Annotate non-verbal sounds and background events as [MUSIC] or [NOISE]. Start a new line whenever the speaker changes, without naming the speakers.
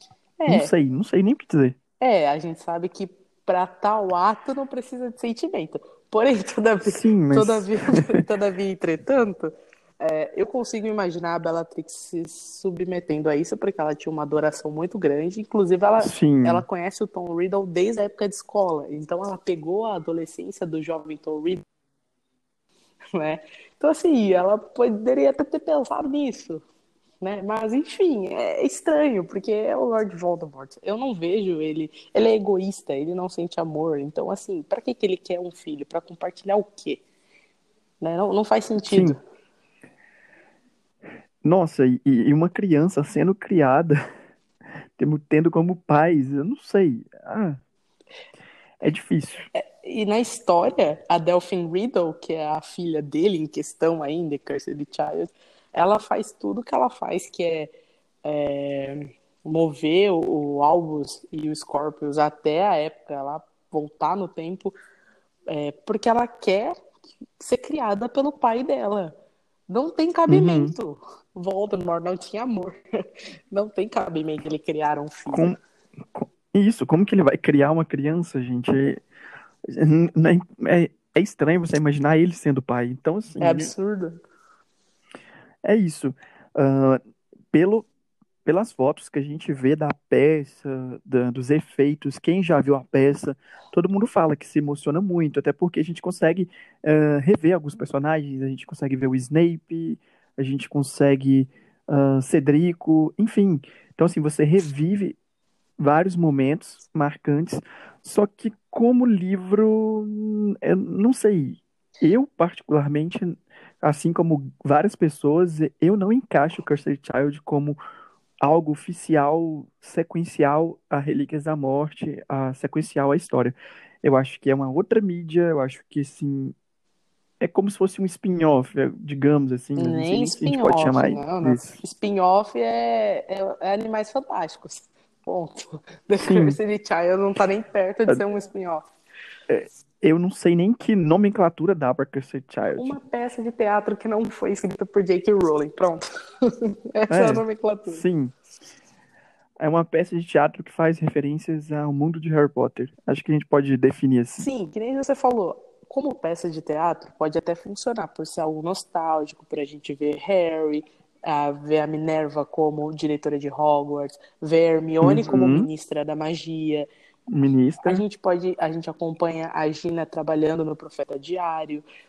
é, Não sei, não sei nem o que dizer.
É, a gente sabe que para tal ato não precisa de sentimento. Porém, [LAUGHS] todavia,
Sim, mas...
todavia, [LAUGHS] todavia entretanto, é, eu consigo imaginar a Bellatrix se submetendo a isso, porque ela tinha uma adoração muito grande. Inclusive, ela, ela conhece o Tom Riddle desde a época de escola. Então, ela pegou a adolescência do jovem Tom Riddle. Né? Então, assim, ela poderia até ter pensado nisso né? Mas enfim, é estranho, porque é o Lord Voldemort. Eu não vejo ele. Ele é egoísta, ele não sente amor. Então, assim, para que, que ele quer um filho? Para compartilhar o quê? Né? Não, não faz sentido. Sim.
Nossa, e, e uma criança sendo criada, [LAUGHS] tendo como pais, eu não sei. Ah, é difícil.
É, e na história, a Delphine Riddle, que é a filha dele em questão ainda, Cursed Child, ela faz tudo que ela faz, que é, é mover o, o Albus e o Scorpius até a época, ela voltar no tempo, é, porque ela quer ser criada pelo pai dela. Não tem cabimento. Uhum. Voldemort não tinha amor. [LAUGHS] Não tem cabimento ele criar um filho.
Com, com, isso, como que ele vai criar uma criança, gente? É, é, é, estranho você imaginar ele sendo pai. Então, assim.
É absurdo.
É isso. Uh, pelo, pelas fotos que a gente vê da peça, da, dos efeitos, quem já viu a peça, todo mundo fala que se emociona muito, até porque a gente consegue uh, rever alguns personagens, a gente consegue ver o Snape, a gente consegue uh, Cedrico, enfim. Então, assim, você revive vários momentos marcantes, só que como livro, eu não sei, eu particularmente, assim como várias pessoas, eu não encaixo o Cursed Child como algo oficial, sequencial a Relíquias da Morte, a sequencial à história. Eu acho que é uma outra mídia, eu acho que assim é como se fosse um spin-off, é, digamos assim.
Nem spin-off, não, não. Spin-off é, é, é, Animais Fantásticos. Ponto. The Cursed Child não tá nem perto de é. ser um spin-off.
É, eu não sei nem que nomenclatura dá para Cursed Child.
Uma peça de teatro que não foi escrita por J.K. Rowling. Pronto. [LAUGHS] Essa é, é, a nomenclatura.
Sim. É uma peça de teatro que faz referências ao mundo de Harry Potter. Acho que a gente pode definir assim.
Sim, que nem você falou. Como peça de teatro, pode até funcionar por ser algo nostálgico, para a gente ver Harry, ver a Minerva como diretora de Hogwarts, ver Hermione uhum. como ministra da magia
ministra.
A gente pode, a gente acompanha a Gina trabalhando no Profeta Diário,